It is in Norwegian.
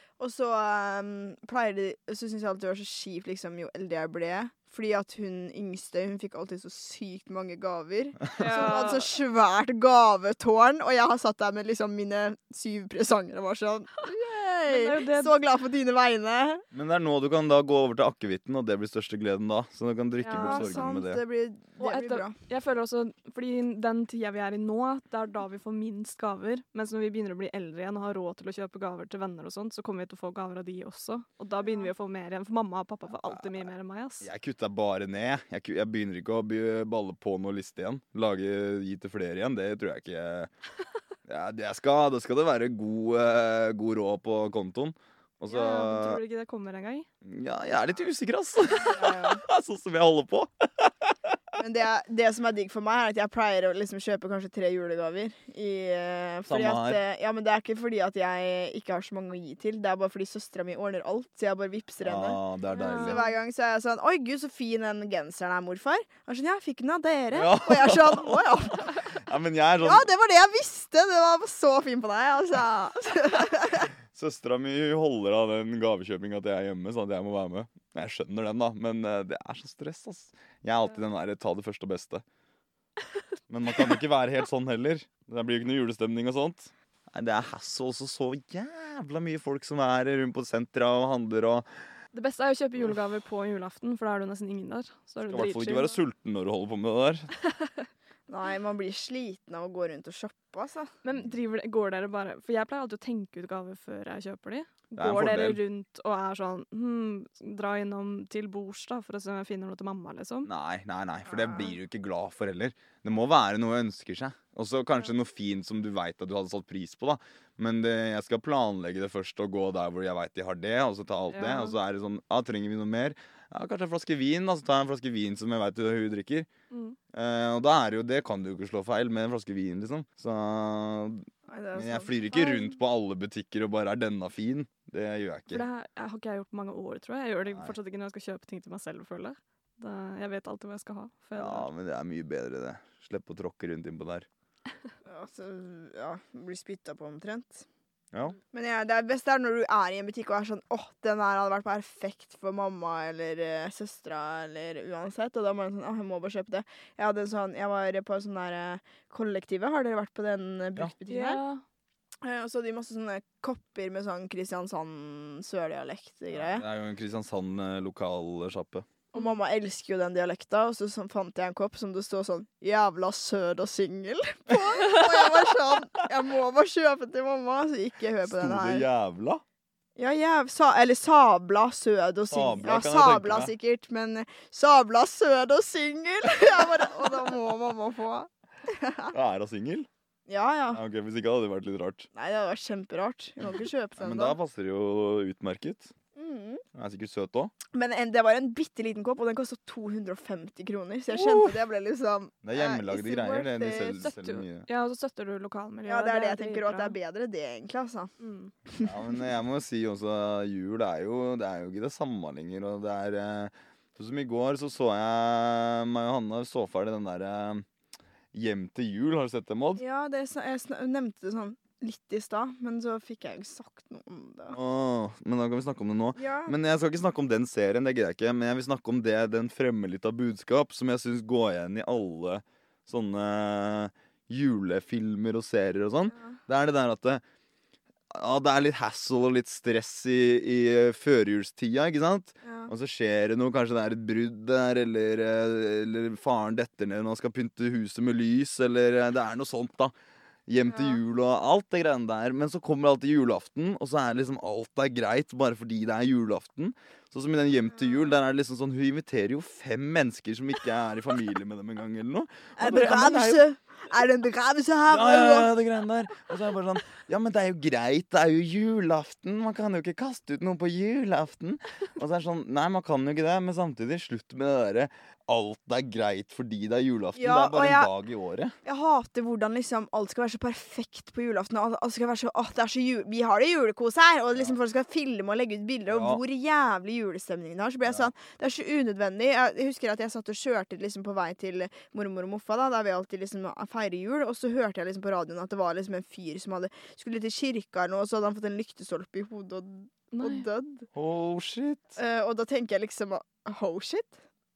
Og så ehm, pleier de Så syns jeg alltid det var så kjipt liksom, jo eldre jeg ble. Fordi at hun yngste hun fikk alltid så sykt mange gaver. Så hun hadde altså, så svært gavetårn, og jeg har satt der med liksom mine syv presanger og var sånn Men «Yay! det er jo det- Så glad på dine vegne. Men det er nå du kan da gå over til akevitten, og det blir største gleden da. Så du kan drikke Ja, bort sorgene sant. med det. Det blir, Og det blir etter- bra. jeg føler også, fordi Den tida vi er i nå, det er da vi får minst gaver. Mens når vi begynner å bli eldre igjen og har råd til å kjøpe gaver til venner, og sånt, så kommer vi til å få gaver av de også. Og da begynner vi å få mer igjen. For mamma og pappa får alltid mye mer enn meg. ass. Jeg kutta bare ned. Jeg, ku- jeg begynner ikke å by- balle på noe liste igjen. Lage, gi til flere igjen, det tror jeg ikke jeg ja, det skal, Da skal det være god, eh, god råd på kontoen. Og så Ja, ja, tror du ikke det kommer engang? Ja, jeg er litt usikker, ass. Ja, ja. sånn som jeg holder på. Men det, det som er digg for meg, er at jeg pleier å liksom kjøpe kanskje tre julegaver. I, eh, fordi Samme at, her. eh, ja, men det er ikke fordi at jeg ikke har så mange å gi til. Det er bare fordi søstera mi ordner alt, så jeg bare vippser Ah, Ja, henne. det er Ja. Så deilig. hver gang så er jeg sånn Oi, gud, så fin den genseren er, morfar. Han er sånn, ja, jeg fikk den av dere. Ja. Og jeg er sånn, å ja. Ja, men jeg er Ja, sånn det var det jeg visste! Det var så fin på deg, altså. Søstera mi holder av den gavekjøpinga til jeg er hjemme, sånn at jeg må være med. Jeg skjønner den, da, men eh, det er så stress, ass. Jeg er alltid den derre ta det første og beste. Men man kan ikke være helt sånn heller. Det blir jo ikke noe julestemning og sånt. Nei, Det er hassle også så jævla mye folk som er rundt på sentra og handler og Det beste er jo å kjøpe julegaver på julaften, for da er du nesten ingen der. Så Skal er du i hvert fall ikke dritchill. være sulten når du holder på med det der. Nei, man blir sliten av å gå rundt og shoppe, altså. Men driver, de- går dere bare For jeg pleier alltid å tenke ut gaver før jeg kjøper de. er en Går dere fordel. rundt og er sånn hm, Dra innom til bords, da, for å se om jeg finner noe til mamma, liksom. Nei, nei, nei, for det blir du ikke glad for heller. Det må være noe jeg ønsker seg. Og så kanskje noe fint som du veit at du hadde satt pris på. da Men det, jeg skal planlegge det først og gå der hvor jeg veit de har det, og så ta alt det. Ja. Og så er det sånn Ja, trenger vi noe mer? ja, kanskje en flaske vin. Da, så tar jeg en flaske vin som jeg veit hun drikker. Mm. Eh, og da er det jo det kan du jo ikke slå feil med en flaske vin, liksom. Så Nei, det er Men jeg sant. flyr ikke rundt på alle butikker og bare 'er denne fin'? Det gjør jeg For det ikke. her- jeg har ikke jeg gjort på mange år, tror jeg. Jeg gjør det Nei. fortsatt ikke når jeg skal kjøpe ting til meg selv, føler jeg. Da, jeg vet alltid hva jeg skal ha. Før jeg Ja, drar. men det er mye bedre, det. Slipp å tråkke rundt innpå der. Altså, ja, blir spytta på omtrent. Ja. Men ja, det er best det er når du er i en butikk og er sånn åh, den her hadde vært perfekt for mamma eller uh, søstera eller uansett. Og da må jeg sånn åh, jeg må bare kjøpe det. Jeg, hadde en sånn, jeg var på sånn der eh, kollektive. Har dere vært på den eh, bruktbutikken her? Ja. Eh, Og så hadde de masse sånne kopper med sånn Kristiansand-sørdialekt-greie. Det er jo en eh, Kristiansand-lokalsjappe. Og mamma elsker jo den dialekta, og så sånn fant jeg en kopp som det står sånn 'jævla søt og singel' på. Og jeg var sånn Jeg må bare kjøpe til mamma, så ikke hør på Sto den det her. jævla? Ja, jæv, sa, eller sabla sød og singel. Sabla Ja, kan jeg sabla tenke meg. sikkert, men eh, sabla sød og singel! Jeg bare Og da må mamma få. Ja, er hun singel? Ja ja. Ja, ok, hvis ikke hadde det vært litt rart. Nei, det hadde vært kjemperart. Jeg kan ikke kjøpe Ja, den men da. da passer det jo utmerket. Mm. Hun er sikkert søt òg. Men en, det var en bitte liten kopp, og den kosta 250 kroner, så jeg Uh! kjente at jeg ble liksom Det er Eh, hjemmelagde is it greier. Det, worth de it? selger, Støtter selger du- mye. ja, og så støtter du lokalmiljøet. Ja, det er det jeg tenker òg, at det er dritbra. bedre det, egentlig, altså. Mm. Ja, men jeg må si også jul er jo, det er jo ikke det samme lenger. Og det er eh, Sånn som i går så så jeg meg og Hanne så ferdig den derre Hjem til jul, har du sett det, Maud? Ja, det, er så- jeg sna- nevnte det sånn litt i stad, men så fikk jeg ikke sagt noe om det. Åh, men da kan vi snakke om det nå. Ja, Men jeg skal ikke snakke om den serien, det greier jeg ikke. Men jeg vil snakke om det den fremmer litt av budskap, som jeg syns går igjen i alle sånne julefilmer og serier og sånn. Det er det der at det, ja, det er litt hassle og litt stress i, i førjulstida, ikke sant? ja. Og så skjer det noe, kanskje det er et brudd der, eller, eh, eller faren detter ned når han skal pynte huset med lys, eller eh, det er noe sånt, da. Hjem til Ja. jul og alt det greiene der. Men så kommer alltid julaften, og så er liksom alt er greit bare fordi det er julaften. Sånn som i den Hjem til jul, der er det liksom sånn Hun inviterer jo fem mennesker som ikke er i familie med dem engang, eller noe. Er Og det jeg bare, ja, men det er jo- begravelse? Er det en begravelse her? ja, ja, ja, det greiene der. Og så er det bare sånn Ja, men det er jo greit, det er jo julaften. Man kan jo ikke kaste ut noe på julaften. Og så er det sånn Nei, man kan jo ikke det, men samtidig, slutt med det derre Alt er greit fordi det er julaften. Ja, det er bare og jeg- en dag i året. Jeg hater hvordan liksom alt skal være så perfekt på julaften. og Alt, alt skal være så, åh, det er så jul, Vi har det julekos her! Og liksom folk skal filme og legge ut bilder, og Ja. hvor jævlig julestemningen har. Så ble jeg Ja. sånn Det er så unødvendig. Jeg husker at jeg satt og kjørte liksom på vei til mormor og moffa, da, der vi alltid liksom feirer jul. Og så hørte jeg liksom på radioen at det var liksom en fyr som hadde skulle til kirka eller noe, og så hadde han fått en lyktestolpe i hodet og, og Nei. dødd. Oh shit. Eh, og da tenker jeg liksom Ho shit?